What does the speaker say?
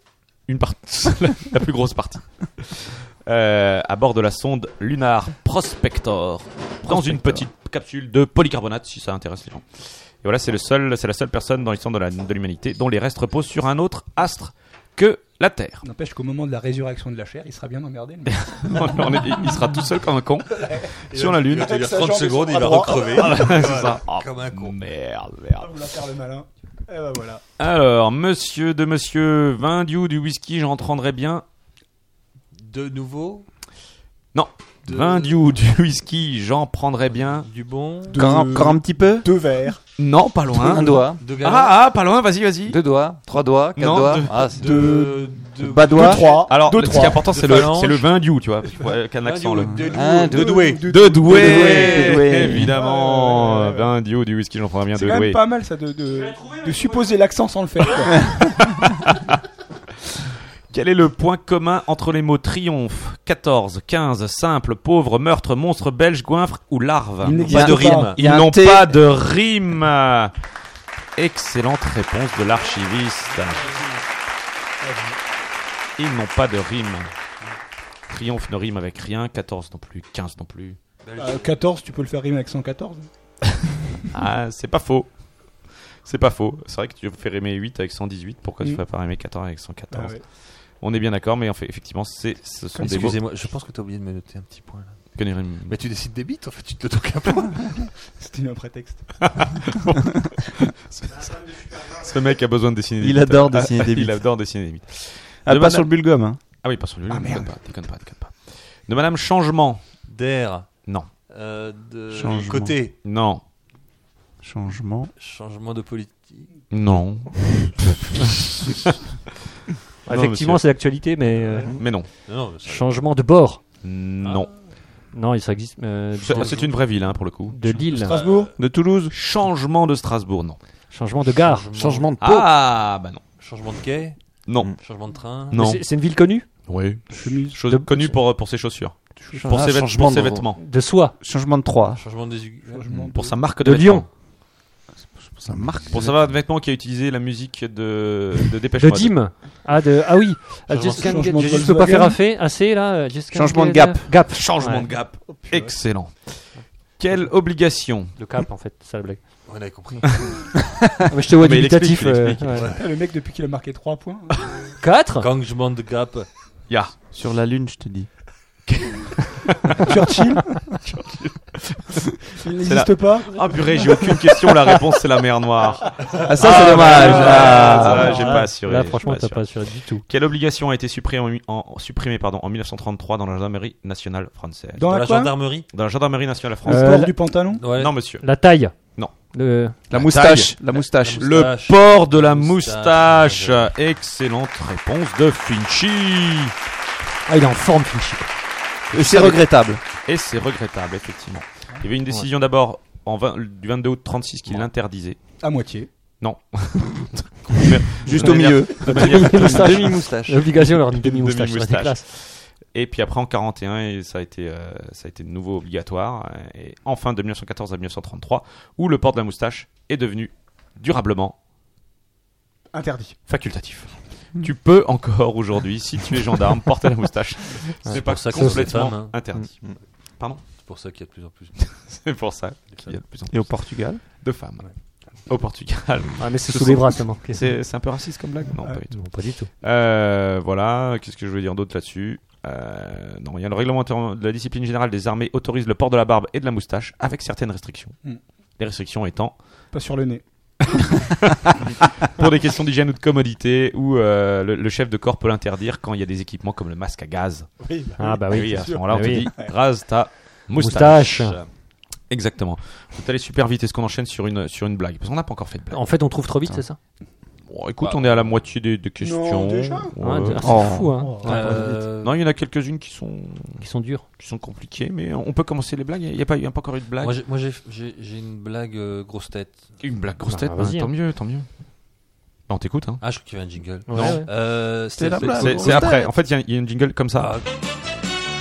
une partie, la, la plus grosse partie, Euh, à bord de la sonde Lunar Prospector, dans une petite capsule de polycarbonate, si ça intéresse les gens. Et voilà, c'est le seul, c'est la seule personne dans l'histoire de, la- de l'humanité dont les restes reposent sur un autre astre que la Terre. N'empêche qu'au moment de la résurrection de la chair, il sera bien emmerdé. lui. On est- il sera tout seul comme un con sur la Lune. Il va Avec sa 30 jambe et son secondes, il va bras droit. recrever. C'est ça. Oh, Comme un con. Ah, Merde, On merde. va faire le malin. Eh ben voilà. Alors, monsieur de monsieur, vin du ou du whisky, j'en prendrais bien. De nouveau de... Vin du, du whisky, j'en prendrais bien. Du bon. De- Encore- encore un petit peu Deux verres. Non, pas loin. Un doigt. Deux galoches. ah, ah, pas loin, vas-y, vas-y. Deux doigts, trois doigts, quatre Non, doigts. deux- Ah, c'est- de, Bas doigt. Trois. Alors, deux, ce qui trois. est important, c'est Deux le, phalanges. c'est le vin du, tu vois. Avec un accent, le. Un, deux, doué. De doué, De doué. Ouais, évidemment. ouais, ouais, ouais. Vin du, du whisky, j'en prendrais bien C'est de quand même doué. pas mal ça de, de, de supposer l'accent sans le faire. quoi. Quel est le point commun entre les mots triomphe, 14, 15, simple, pauvre, meurtre, monstre, belge, goinfre ou larve Il n'existe Pas de pas. rime. Ils n'ont pas de rime. Excellente réponse de l'archiviste. Ils n'ont pas de rime. Triomphe ne rime avec rien, 14 non plus, 15 non plus. Euh, 14, tu peux le faire rimer avec 114. Ah, c'est pas faux. C'est pas faux. C'est vrai que tu fais rimer 8 avec 118, pourquoi tu Mm. vas pas rimer 14 avec 114 Ah ouais. On est bien d'accord, mais en fait, effectivement, c'est, ce sont des mots. Excusez-moi, je pense que t'as oublié de me noter un petit point là. que les rimes- Mais tu décides des bites en fait, tu te toques un point. C'était un prétexte. Ce mec a besoin de dessiner des Il bites. adore dessiner des Il bites. adore dessiner des bites. Ah, Demande à- pas sur le bulgum. Hein. Ah oui, pas sur lui. Ah, déconne merde. pas, déconne pas, déconne pas. De Madame Changement. D'air. Non. Euh, de Changement. côté. Non. Changement. Changement de politique. Non. Ah Non, Effectivement, c'est l'actualité, mais euh, monsieur. Mais non. Non, non, ça- changement de bord. Non. Non, ça existe. euh, C'est- de- C'est une vraie ville, hein, pour le coup. de Lille. Strasbourg Ah, De Toulouse. Changement de Strasbourg, non. Changement de gare. Changement de peau. Ah, bah non. Changement de quai. Non. Changement de train. Mais Non. c'est- C'est une ville connue Oui. Chemise. Chose De- connue pour, pour ses chaussures. Pour Ah, ses, vêt- pour changement ses de- vêtements. De soie. Changement de 3. Changement des. aiguilles. Pour sa marque de, De vêtements. Lyon. Ça marque. Pour sa marque de vêtements qui a utilisé la musique de, de Dépêche De Mode. Dim. Ah, de, ah oui. Ah, Changement- just can't get- changement de je je peux pas Volkswagen. faire assez, assez là. euh, just can't Changement de get- gap. Gap. Changement Ouais. de gap. Excellent. Quelle obligation Le cap en fait, c'est ça la blague. On avait compris. Ah, mais je te vois Mais il explique, dubitatif. il euh, explique. ouais. Ah, Le mec, depuis qu'il a marqué 3 points. Quatre Changement de gap. Ya. Sur la lune, je te dis. Churchill Il n'existe pas Ah purée, j'ai aucune question, la réponse c'est la mer Noire. Ah, ça, c'est dommage. Ah, Ah. ça, j'ai pas assuré. Là, j'ai franchement, pas t'as assuré. pas assuré du tout. Quelle obligation a été supprimée en, en- supprimée, pardon, en 1933 dans la gendarmerie nationale française Dans Dans la la quoi gendarmerie. Dans la gendarmerie nationale Le française Euh, port la- du pantalon Ouais. Non, monsieur. La taille Non. Le- La moustache. La moustache. La Le moustache. port de la Moustache. moustache. Excellente réponse de Finchy. Ah, il est en forme, Finchy. Et C'est regrettable. Et c'est regrettable, effectivement. Il y avait une décision d'abord en vingt- du 22 août 36 qui l'interdisait. À moitié. Juste De au milieu. De manière- Demi-moustache. Demi-moustache. L'obligation d'avoir une demi-moustache. ça Demi-moustache. déplace. Et puis après en 41, et ça a été euh, ça a été de nouveau obligatoire. Euh, Et enfin de 1914 à 1933, où le port de la moustache est devenu durablement Interdit. facultatif. Tu peux encore aujourd'hui, si tu es gendarme, porter la moustache. C'est C'est pas pour ça que complètement c'est les femmes, hein. interdit. C'est pour ça qu'il y a de plus en plus. C'est pour ça qu'il y a de plus en Et plus au Portugal. de femmes au Portugal. Ah, mais c'est Ce sous les sont- bras seulement. Ok. C'est c'est un peu raciste comme blague Non, pas du tout. Non, pas du tout. Euh, voilà, qu'est-ce que je voulais dire d'autre là-dessus Euh, Non, il y a le règlement inter- de la discipline générale des armées autorise le port de la barbe et de la moustache avec certaines restrictions. Mm. Les restrictions étant Pas sur le nez. pour des questions d'hygiène ou de commodité où euh, le, le chef de corps peut l'interdire quand il y a des équipements comme le masque à gaz. Oui, Ah, bah oui. à ce moment-là, on Bah te oui. dit rase ta moustache. Moustache. Exactement. Vous allez super vite. Est-ce qu'on enchaîne sur une, sur une blague Parce qu'on n'a pas encore fait de blague. En fait, on trouve trop vite, c'est ça Bon, écoute, on est à la moitié des, des questions. déjà Ouais. Ah, C'est Oh. fou, hein. Euh, Non, il y en a quelques-unes qui sont, Qui sont durs. qui sont compliquées, mais on peut commencer les blagues. Il n'y a, pas il y a pas encore eu de blague. Moi, j'ai- moi, j'ai j'ai- j'ai une blague euh, grosse tête. Une blague grosse Bah, tête, bah, vas-y, tant hein. mieux, tant mieux. Bah, on t'écoute, hein. Ah, je crois qu'il y avait un jingle. Ouais, Non. ouais. Euh, C'est la blague. C'est grosse c'est après. En fait, il y a- il y, a une jingle comme ça. Ah.